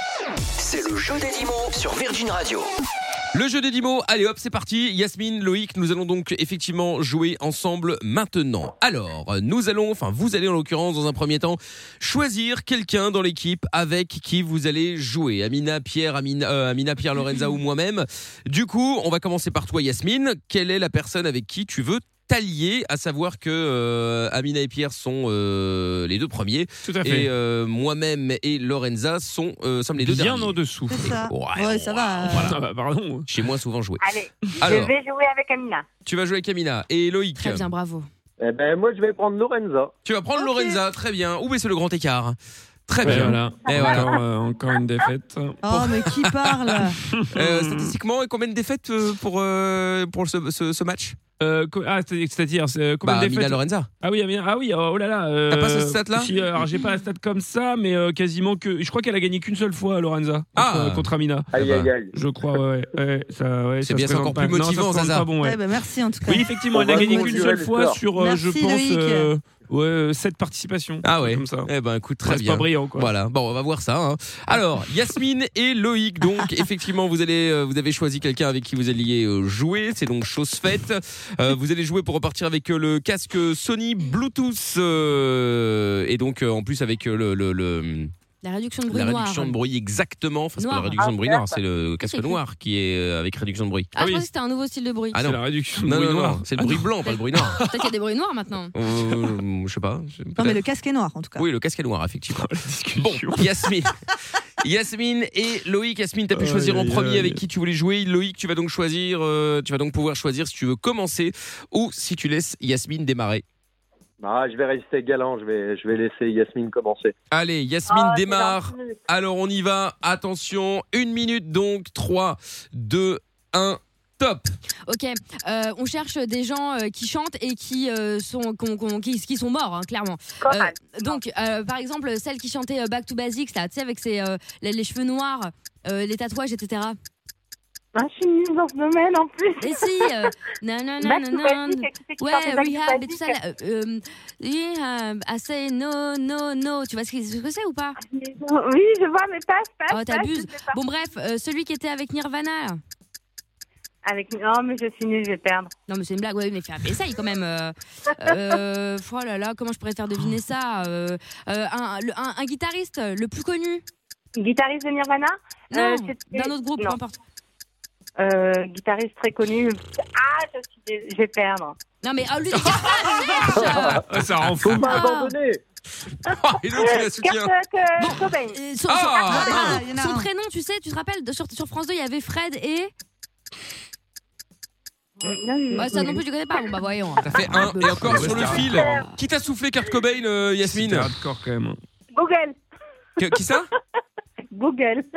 C'est le jeu des 10 mots sur Virgin Radio. Le jeu des 10 mots, allez hop, c'est parti. Yasmine, Loïc, nous allons donc effectivement jouer ensemble maintenant. Alors, nous allons, enfin vous allez en l'occurrence dans un premier temps, choisir quelqu'un dans l'équipe avec qui vous allez jouer. Amina, Pierre, Amina, euh, Amina Pierre, Lorenza ou moi-même. Du coup, on va commencer par toi Yasmine. Quelle est la personne avec qui tu veux t'allier à savoir que euh, Amina et Pierre sont euh, les deux premiers Tout à fait. et euh, moi-même et Lorenza sont euh, sommes les deux Bien derniers. au-dessous. C'est ça. Ouais, Ouais, ça va. euh, Ah bah pardon. Chez moi souvent joué. Allez, Alors, je vais jouer avec Amina. tu vas jouer avec Amina et Loïc. Très bien, bravo. Eh ben, moi, je vais prendre Lorenza. Tu vas prendre Ok. Lorenza, très bien. Où est c'est le grand écart Très Ouais, bien. voilà. Et voilà. Encore, euh, encore une défaite. Oh, mais qui parle Euh, statistiquement, et combien de défaites euh, pour, euh, pour ce, ce- ce match Euh, co- ah, c'est- c'est-à-dire, c'est, euh, combien Bah, de Amina défaites Lorenza. Ah oui, Amina- ah oui, oh oh là là. euh, T'as pas ce stat-là si, euh, Alors j'ai pas la stat comme ça, mais euh, quasiment que. Je crois qu'elle a gagné qu'une seule fois, Lorenza, contre, Ah. euh, contre Amina. Aïe, Ah bah. aïe, aïe. Je crois, ouais. ouais, ouais, ça, ouais, C'est ça se bien, c'est présente encore pas. plus Non, ça se motivant, présente Zaza. pas bon, ouais. Ouais, bah, Merci en tout cas. Oui, effectivement, elle On a va gagné continuer qu'une seule le fois score. sur, euh, je Merci, pense, Loïc. euh, ouais, 7 participations. Ah ouais. Comme ça. Eh ben, écoute, très Ouais, C'est bien. pas brillant, quoi. Voilà, bon, on va voir ça. hein. Alors, Yasmine et Loïc, donc, effectivement, vous, allez, euh, vous avez choisi quelqu'un avec qui vous alliez euh, jouer, c'est donc chose faite. Euh, vous allez jouer pour repartir avec euh, le casque Sony Bluetooth, euh, et donc, euh, en plus, avec euh, le- le- le, La réduction de bruit La noir. réduction de bruit, exactement. Enfin, c'est pas la Noir. réduction de bruit noire, c'est le Qu'est-ce casque que c'est noir qui est euh, avec réduction de bruit. Ah, Ah oui. je pensais que c'était un nouveau style de bruit. Ah C'est non. la réduction de Non, bruit non, noir. non, c'est le bruit blanc, pas le bruit noir. Peut-être qu'il y a des bruits noirs maintenant. Euh, je sais pas. je- Non, mais peut-être. le casque est noir en tout cas. Oui, le casque est noir, effectivement. Oh, La discussion. Bon, Yasmine. Yasmine et Loïc. Yasmine, t'as pu Aïe, choisir en aïe, premier aïe. avec qui tu voulais jouer. Loïc, tu vas donc choisir, euh, tu vas donc pouvoir choisir si tu veux commencer ou si tu laisses Yasmine démarrer. Ah, je vais rester galant, je vais, je vais laisser Yasmine commencer. Allez, Yasmine Oh, c'est démarre. gentil. Alors on y va, attention, une minute donc, 3, 2, 1, top Ok, euh, on cherche des gens euh, qui chantent et qui, euh, sont, qu'on- qu'on- qui, qui sont morts, hein, clairement. Coral. Euh, donc, euh, par exemple, celle qui chantait euh, Back to Basics, là, tu sais, avec ses, euh, les, les cheveux noirs, euh, les tatouages, etc. Ah, je suis nulle dans ce domaine en plus. Bah, Et si euh, nan, nan, Back nan, to nan. basic, avec ceux qui Ouais, sortent des bacs de rehab et tout ça. basic. Là, euh, euh, rehab, I say no, no, no. Tu vois ce que ce que c'est ou pas Oui, je vois, mais passe, passe. Oh, passe, t'abuses. je sais pas. Bon, bref, euh, celui qui était avec Nirvana. là. Avec... Non, mais je suis nulle, je vais perdre. Non, mais c'est une blague, ouais, mais fais- essaye quand même. euh. Euh, oh là là, comment je pourrais te faire deviner ça Euh, euh, un, le- un- un guitariste, le plus connu. Guitariste de Nirvana Non, Euh, c'était- d'un autre groupe, non. peu importe. Euh, guitariste très connu. Ah, je, suis... dés- je vais perdre. Non, mais oh, lui, il cherche Ah, ça rend fou. Faut Ah. pas abandonner Ah, Et donc tu la soutiens Kurt euh, Bon. Cobain. Euh, son, Ah, son- ah, il y en a son un. prénom, tu sais, tu te rappelles, de- sur, sur France 2, il y avait Fred et. Non, je- Ouais, ça non plus, tu connais pas. Bon, bah voyons. T'as fait Ah, un et encore sur le Western. fil. Qui t'a soufflé Kurt Cobain, euh, C'était Yasmine hardcore quand Bah, même. Google. Que- Qui ça Google.